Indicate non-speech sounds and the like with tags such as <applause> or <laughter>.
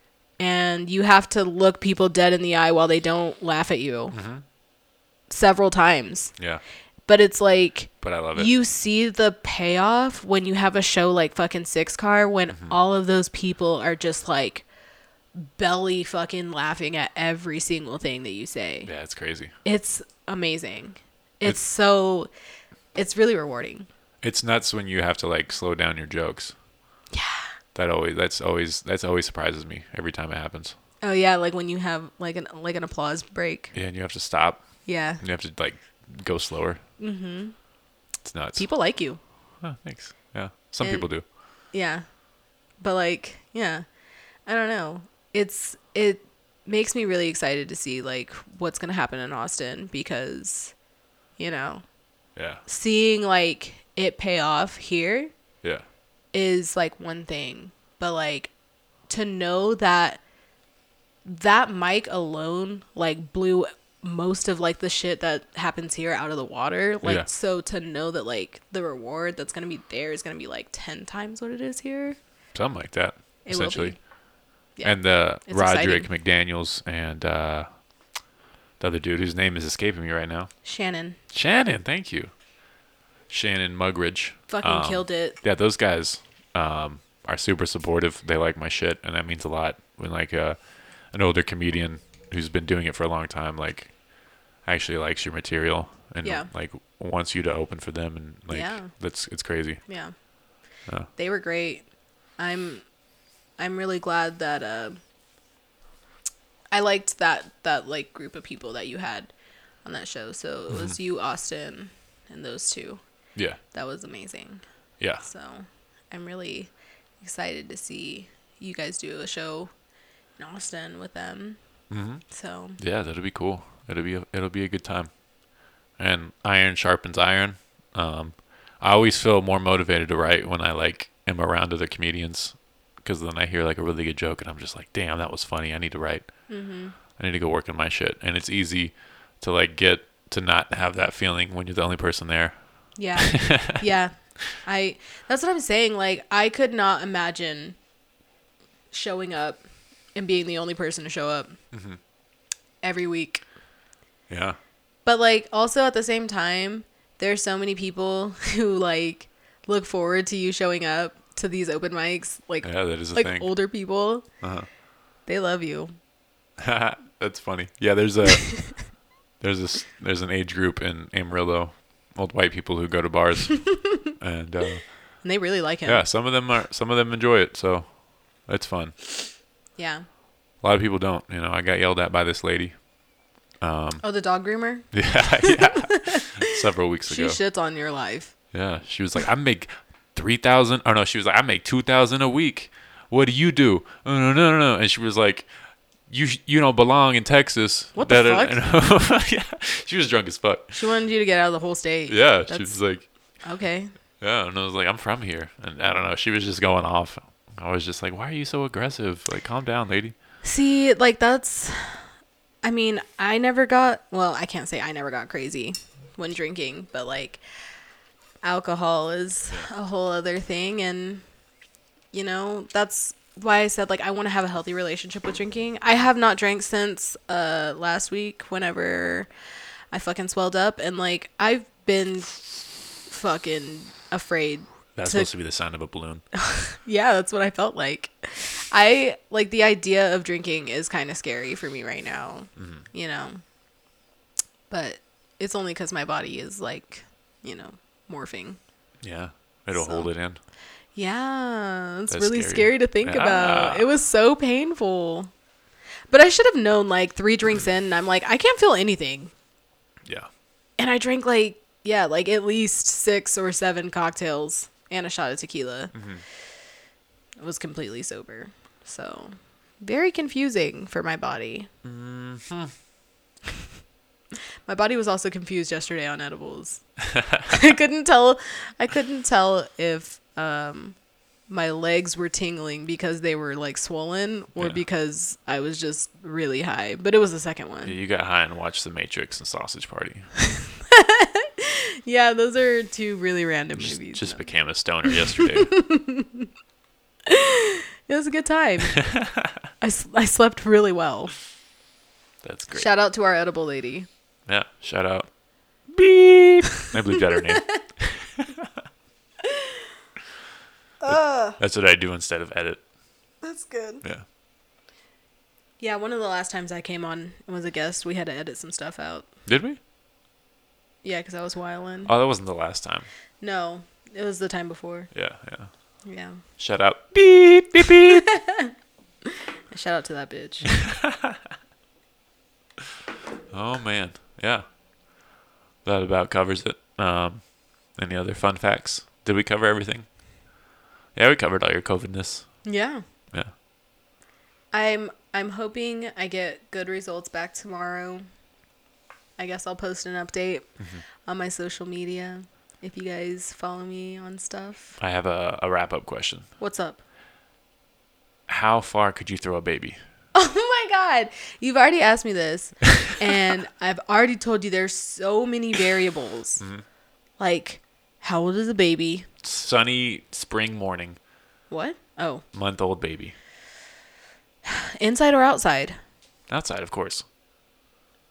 and you have to look people dead in the eye while they don't laugh at you Mm-hmm. several times Yeah, but it's like but I love it. you see the payoff when you have a show like fucking six car when Mm-hmm. all of those people are just like belly fucking laughing at every single thing that you say yeah, it's crazy. it's amazing it's so it's really rewarding It's nuts when you have to like slow down your jokes. Yeah. That always that's always that's always surprises me every time it happens. Oh yeah, like when you have like an like an applause break. Yeah, and you have to stop. Yeah. And you have to like go slower. Mm-hmm. It's nuts. People like you. Oh, thanks. Yeah, some And- people do. Yeah. But like, yeah. I don't know. It's it makes me really excited to see like what's going to happen in Austin because you know, Yeah, seeing like it pay off here yeah, is like one thing, but like to know that that mic alone like blew most of like the shit that happens here out of the water. Like Yeah. so to know that like the reward that's gonna be there is gonna be like ten times what it is here. something like that. It essentially. Yeah. And the It's Roderick McDaniel's and uh, the other dude whose name is escaping me right now. Shannon Shannon, thank you. Shannon Mugridge. fucking Um, killed it. Yeah, those guys um, are super supportive. They like my shit, and that means a lot. When like uh, an older comedian who's been doing it for a long time, like actually likes your material and Yeah. like wants you to open for them, and like Yeah. that's it's crazy. Yeah. Yeah. They were great. I'm I'm really glad that uh I liked that that like group of people that you had on that show. So it Mm-hmm. was you, Austin, and those two. Yeah, That was amazing. yeah, So I'm really excited to see you guys do a show in Austin with them. Mm-hmm. So yeah. That'll be cool. It'll be a, it'll be a good time. And iron sharpens iron. Um, I always feel more motivated to write when I like am around other comedians, because then I hear like a really good joke and I'm just like, damn, that was funny. I need to write. mm-hmm. I need to go work on my shit. And it's easy to like get to not have that feeling when you're the only person there. Yeah. <laughs> yeah. I that's what I'm saying. Like I could not imagine showing up and being the only person to show up Mm-hmm. every week. Yeah. But like also at the same time, there's so many people <laughs> who like look forward to you showing up to these open mics. Like Yeah, that is a like thing. older people. Uh-huh. They love you. <laughs> That's funny. Yeah, there's a <laughs> there's this there's an age group in Amarillo, old white people who go to bars, and uh, And they really like him. yeah, some of them are some of them enjoy it, so it's fun. Yeah. A lot of people don't. You know, I got yelled at by this lady. Um, Oh, the dog groomer? <laughs> yeah, yeah, several weeks She ago. shits on your life. Yeah, she was like, I make three thousand. Oh no, she was like, I make two thousand a week. What do you do? Oh no, no, no, no. And she was like, you you don't belong in Texas. What the fuck? <laughs> yeah, she was drunk as fuck. She wanted you to get out of the whole state. Yeah, she was like, Okay. yeah, and I was like, I'm from here, and I don't know. She was just going off. I was just like, why are you so aggressive? Like, calm down, lady. See, like that's I mean, I never got well, I can't say I never got crazy when drinking, but like alcohol is a whole other thing and you know, that's why I said like I want to have a healthy relationship with drinking. I have not drank since uh last week whenever I fucking swelled up and like I've been fucking afraid That's to supposed to be the sound of a balloon. <laughs> yeah, that's what I felt like. I like the idea of drinking is kind of scary for me right now, Mm-hmm. you know. But it's only because my body is like, you know, morphing. Yeah, it'll So- hold it in. Yeah, it's That's really scary. scary. to think about. Ah. It was so painful. But I should have known like three drinks in, and I'm like, I can't feel anything. Yeah, And I drank like, yeah, like at least six or seven cocktails and a shot of tequila. Mm-hmm. I was completely sober. So, very confusing for my body. Mm-hmm. <laughs> My body was also confused yesterday on edibles. <laughs> I couldn't tell. I couldn't tell if um, my legs were tingling because they were like swollen or Yeah. because I was just really high. But it was the second one. You got high and watched The Matrix and Sausage Party. <laughs> Yeah, those are two really random Just, movies. just became a stoner yesterday. <laughs> It was a good time. I, I slept really well. That's great. Shout out to our edible lady. Yeah, shout out. Beep. I believe that her name. <laughs> That's what I do instead of edit. That's good. Yeah. Yeah, one of the last times I came on and was a guest, we had to edit some stuff out. Did we? Yeah, because I was wiling. Oh, that wasn't the last time. No, it was the time before. Yeah, yeah. Yeah. Shout out. Beep, beep, beep. <laughs> Shout out to that bitch. <laughs> oh, man. Yeah. That about covers it. Um, any other fun facts? Did we cover everything? Yeah, we covered all your COVIDness. yeah. Yeah. I'm I'm hoping I get good results back tomorrow. I guess I'll post an update mm-hmm. on my social media if you guys follow me on stuff. I have a, a wrap up question. What's up? How far could you throw a baby? <laughs> Oh my god. You've already asked me this <laughs> and I've already told you there's so many variables. Mm-hmm. Like how old is a baby? Sunny spring morning, What? Oh, month old baby. <sighs> inside or outside? Outside, of course.